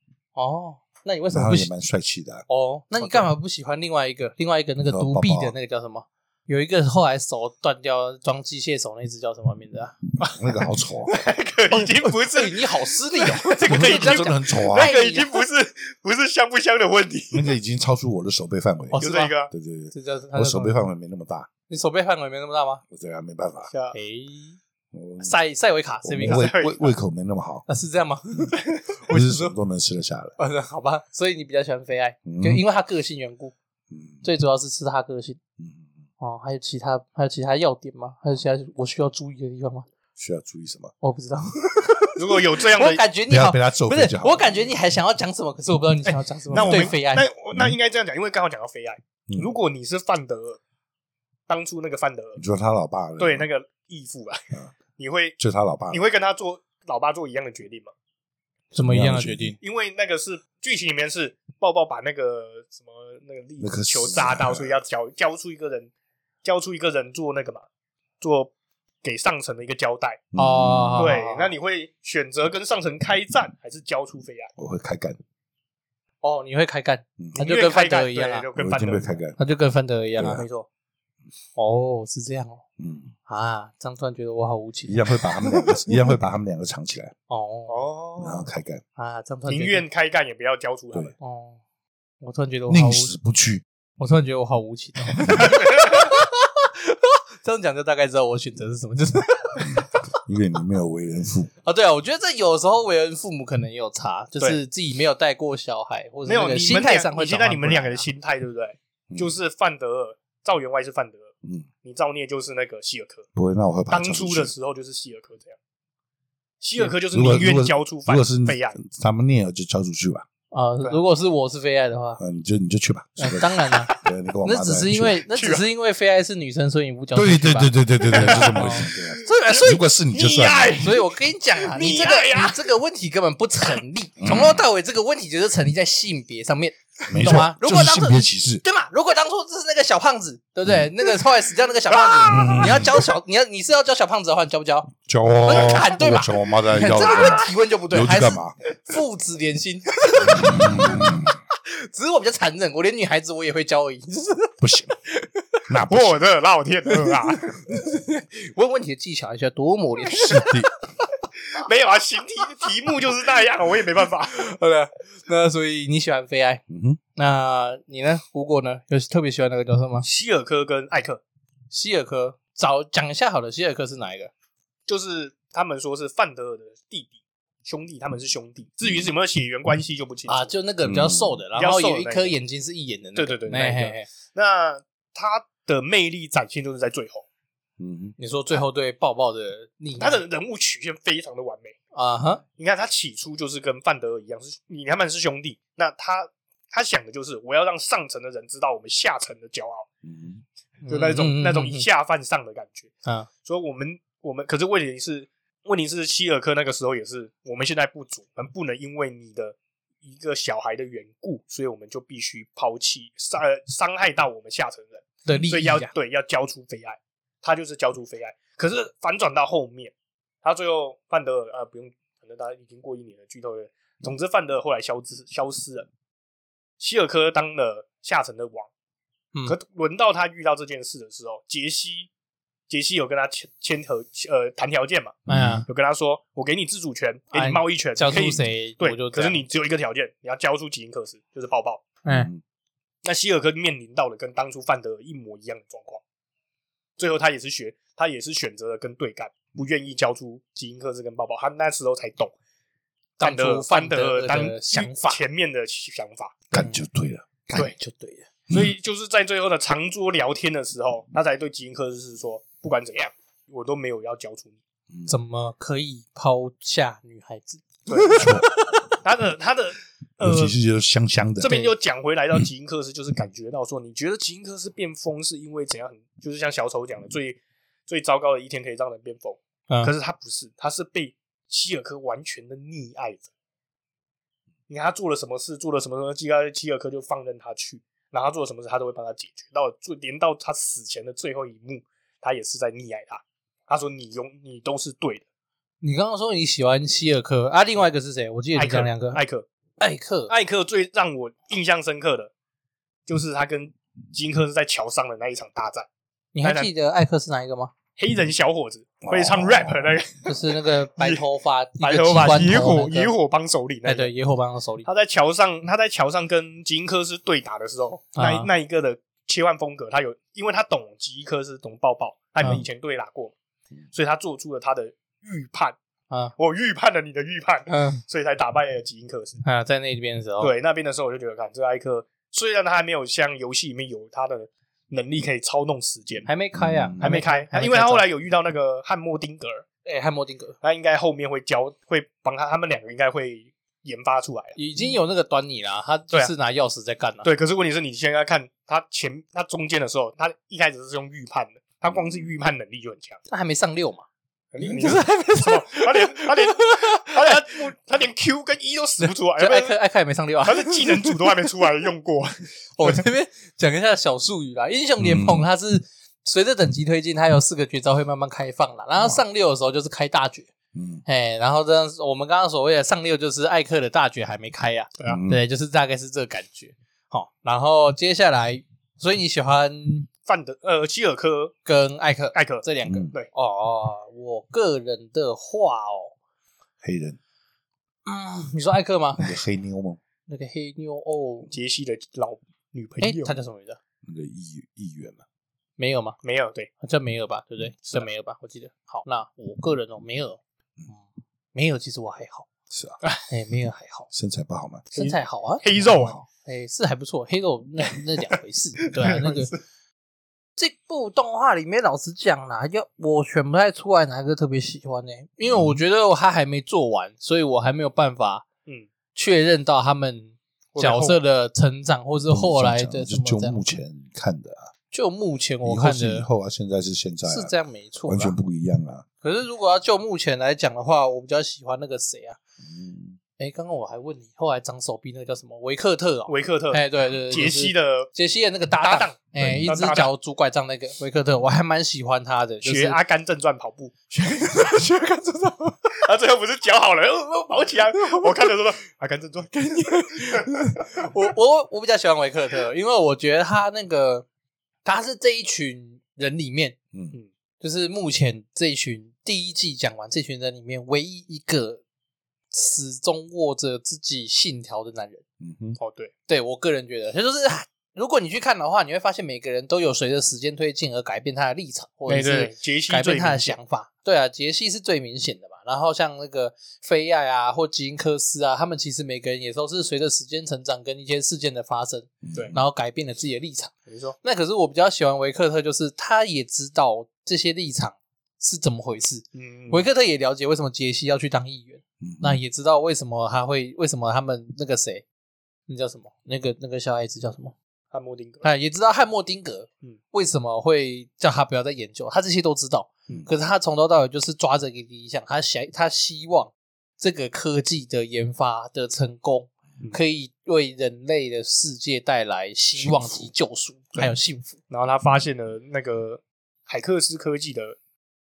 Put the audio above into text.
哦，那你为什然么后不也喜？蛮帅气的啊，哦，那你干嘛不喜欢另外一个？另外一个那个你说独臂抱抱的啊那个叫什么？有一个后来手断掉装机械手那只叫什么名字啊？那个好丑啊，已经不哎是你好失礼哦， 这个不是已经这真样的讲很丑啊哎，那个已经不是不是香不香的问题，那个已经超出我的手背范围。哦就是这吗一个啊。对对对，这叫他我手背范围没那么大，你手背范围没那么大吗？我这样没办法，啊哎， 我塞塞维卡，我塞维胃卡，卡胃胃口没那 么好，那是这样吗？不是什么都能吃得下来。呃，好吧，所以你比较喜欢菲爱，嗯就因为他个性缘故，嗯最主要是吃他个性嗯，哦。还有其他还有其他要点吗？还有其他我需要注意的地方吗？需要注意什么？我不知道，如果有这样的我，感觉不你要好被他揍不飞是就好。我感觉你还想要讲什么，可是我不知道你想要讲什么。那我对啊们菲爱嗯那我那应该这样讲，因为刚好讲到菲爱，嗯如果你是范德尔，当初那个范德尔嗯你说他老爸了对那个义父啊嗯， 你会就他老啊爸了，你会跟他做老爸做一样的决定吗？什么一啊样的啊决定？因为那个是剧情里面是抱抱把那个什么那个力那颗球石砸到，啊所以要交交出一个人，交出一个人做那个嘛，做给上层的一个交代。嗯哦对，那你会选择跟上层开战，还是交出飞案？我会开干，哦，你会开干，嗯，那你就越跟开范德干一样对啊就我跟一范定德会一开样。干，那就跟范德一样啊对。啊错。哦，是这样哦。嗯，啊，这样突然觉得我好无一情样会把他们两个，一样会把他们两个藏起来，哦然后哦，开干，啊，这样突然宁觉得愿开干也不要交出他们。哦，我突然觉得我好无宁，死不屈。我突然觉得我好无情 哦。这样讲就大概知道我选择是什么，就是因为你没有为人父，啊，对啊，我觉得这有时候为人父母可能也有差，就是自己没有带过小孩，或者没有，你那个们心态上俩，会你现转在换不来啊。你们两个的心态对不对？就是范德尔，赵员外是范德尔，嗯，你造孽就是那个希尔科。不会，那我会把他当初藏的起时候就是希尔科这样，希尔科就是来如果宁如愿果交出如范果是备案。咱们念了就交出去吧，啊，对啊如果是我是非爱的话，嗯，你就你就去吧，呃随便当然 了，对你跟我妈那只在是因为那只是因为非爱是女生，所以你不讲。对对对对，对对对对，就这么回事。 对啊所以 所以如果是你就溺算了爱，所以我跟你讲啊，你你这个爱呀你这个问题根本不成立，从头到尾这个问题就是成立在性别上面，没懂吗错，如就果是当性别歧视，对嘛？如果当初这是那个小胖子，对不对？那个后来死掉那个小胖啊子，你要教小，你要你是要教小胖子的话，你教不 教？教那我就砍对吧我教我妈在这要个问提问就不对，留还去是干嘛？父子连 心。 只是我比较残忍，我连女孩子我也会教而已。 就是不行，那不行我的老天鹅啊！问问题的技巧还需要多磨练。 是的，没有啊，行题题目就是那样，我也没办 法。好了，那所以你喜欢非爱，嗯哼，那你呢？胡果呢？有特别喜欢那个角色吗？希尔科跟艾克希尔科，找讲一下好了，希尔科是哪一个？就是他们说是范德尔的弟弟兄弟，他们是兄弟。至于是有没有血缘关系就不清嗯楚啊，。就那个比较瘦的，比然较后瘦的有一那颗个眼睛是一眼的那个。对对对嘿那一个嘿嘿那他的魅力展现就是在最后，嗯你说最后对抱抱的溺爱他的人物曲线非常的完美。啊哈，你看他起初就是跟范德尔一样，是你他们是兄弟。那他他想的就是我要让上层的人知道我们下层的骄傲，哼，就那种、嗯那种以下犯上的感觉。啊所以我们我们可是问题是问题是希尔科那个时候也是我们现在不足，我们不能因为你的一个小孩的缘故，所以我们就必须抛弃伤呃伤害到我们下层人，的嗯利所以益要啊，对要交出非爱，他就是交出非爱。可是反转到后面，他最后范德尔啊、呃不用，反正大家已经过一年了，剧透了。总之，范德尔后来消失消失了，希尔科当了下层的王。嗯可轮到他遇到这件事的时候，杰西杰西有跟他签签和呃谈条件嘛，哎呀，有跟他说，我给你自主权，给哎你贸易权，交嗯可以出谁对我就，这可样是你只有一个条件，你要交出吉因克斯，就是抱抱。嗯，那希尔科面临到了跟当初范德尔一模一样的状况，最后他也是学，他也是选择了跟对干，不愿意交出吉因克斯跟抱抱。他那时候才懂当范初德尔范范德德尔的尔当想法前面的想法，干就对了，干对就对了，所以就是在最后的长桌聊天的时候，他才对吉因克斯是说，不管怎样，我都没有要交出你。嗯怎么可以抛下女孩子？没错他的他的呃尤，其是就是香香的这，边又讲回来到吉因克斯，就是感觉到说，你觉得吉因克斯变疯是因为怎样？就是像小丑讲的，最最糟糕的一天可以让人变疯，嗯可是他不是，他是被希尔科完全的溺爱着。你看他做了什么事，做了什么什么，希尔希尔科就放任他去，然后他做了什么事，他都会帮他解决。到最连到他死前的最后一幕，他也是在溺爱他。他说：“你永你都是对的。你刚刚说你喜欢希尔科啊，另外一个是谁？我”记得艾你克讲两个，艾克，艾克，艾克最让我印象深刻的，就是他跟金克是在桥上的那一场大战。你还记得艾克是哪一个吗？ 黑人小伙子会唱哦 rap 的那个就是那个白头发，白一个头机发关头野火那个野，火帮手里那哎，个，对，野火帮他手 里，他在桥上他在桥上跟吉因科斯对打的时候，那啊一那一个的切换风格，他有因为他懂吉因科斯懂抱抱，他啊们以前对打过，所以他做出了他的预判，啊，我预判了你的预判，嗯所以才打败了吉因科斯。啊，在那边的时候，，对那边的时候，我就觉得，看这艾克虽然他还没有像游戏里面有他的能力可以操弄时间，还没开啊，嗯还没开，还没因为他开后战来有遇到那个汉默丁格尔，哎，汉摩丁格他应该后面会教，会帮他，他们两个应该会研发出来啊。已经有那个端倪啦，他就对啊是拿钥匙在干了，对，可是问题是你现在看他前他中间的时候，他一开始是用预判的，他光是预判能力就很强，他还没上六嘛，很厉害就是还没什么？他连他 连他连他连 Q 跟 E 都使不出来，就艾不克是艾克也没上六啊 他，的技能组都还没出来用过。 嗯我这边讲一下小术语啦，英雄联盟它是随着等级推进，它有四个绝招会慢慢开放了。然后上六的时候就是开大绝，嗯，哎，然后这样我们刚刚所谓的上六就是艾克的大绝还没开呀、对啊嗯，对，就是大概是这个感觉。好，然后接下来，所以你喜欢范德呃希尔科跟艾克艾克这两个？嗯对，哦，我个人的话哦，黑人嗯，你说艾克吗？那个黑妞吗？那个黑妞哦，杰西的老女朋哎，友，他叫什么名字？那个议议员嘛，梅尔吗？没有对，叫梅尔吧，对不嗯对？是叫啊梅尔吧，我记得。好，那我个人哦，梅尔，嗯，梅尔其实我还好，是啊，哎，梅尔还 好，身材不好嘛，身材好啊，黑肉啊，哎，是还不错，黑肉那那两回 事，对啊，那个 这部动画里面，老实讲啦，要我选不太出来哪一个特别喜欢呢、因为我嗯觉得他还没做完，所以我还没有办法嗯，确认到他们角色的成长，或是后来的嗯就什么就这样目前看的啊，就目前我以看后是的以后啊，现在是现在啊，是这样没错啦，完全不一样啊，可是如果要就目前来讲的话，我比较喜欢那个谁啊？嗯，哎，刚刚我还问你，后来长手臂那个叫什么维克特哦？维克特哎，对对，对杰西就是的杰西的那个搭搭档哎，对一只搭档脚拄拐杖那个维克特，我还蛮喜欢他的，就是学《阿啊甘正传》跑步，学学《阿甘正传》，他最后不是脚好了，呃呃跑起来。我看的时候，《阿甘正 传》 我我我比较喜欢维克特，因为我觉得他那个他是这一群人里面，嗯嗯就是目前这一群第一季讲完这群人里面唯一一个始终握着自己信条的男人。嗯哼，哦，对，对我个人觉得，就是 啊如果你去看的话，你会发现每个人都有随着时间推进而改变他的立场，或者对哎对，是对杰西改最变他的明显想法。对啊，杰西是最明显的嘛。然后像那个菲亚啊，或吉恩科斯啊，他们其实每个人也都是随着时间成长跟一些事件的发生，嗯对然后改变了自己的立场。你说那可是我比较喜欢维克特，就是他也知道这些立场是怎么回事。嗯，维克特也了解为什么杰西要去当议员，嗯那也知道为什么他会，为什么他们那个谁，那叫什么？那个那个小孩子叫什么？汉默丁格，哎，也知道汉默丁格，嗯为什么会叫他不要再研究，他这些都知道，嗯可是他从头到尾就是抓着一个理想，他想他希望这个科技的研发的成功，嗯可以为人类的世界带来希望及救赎，还有幸福。然后他发现了那个海克斯科技的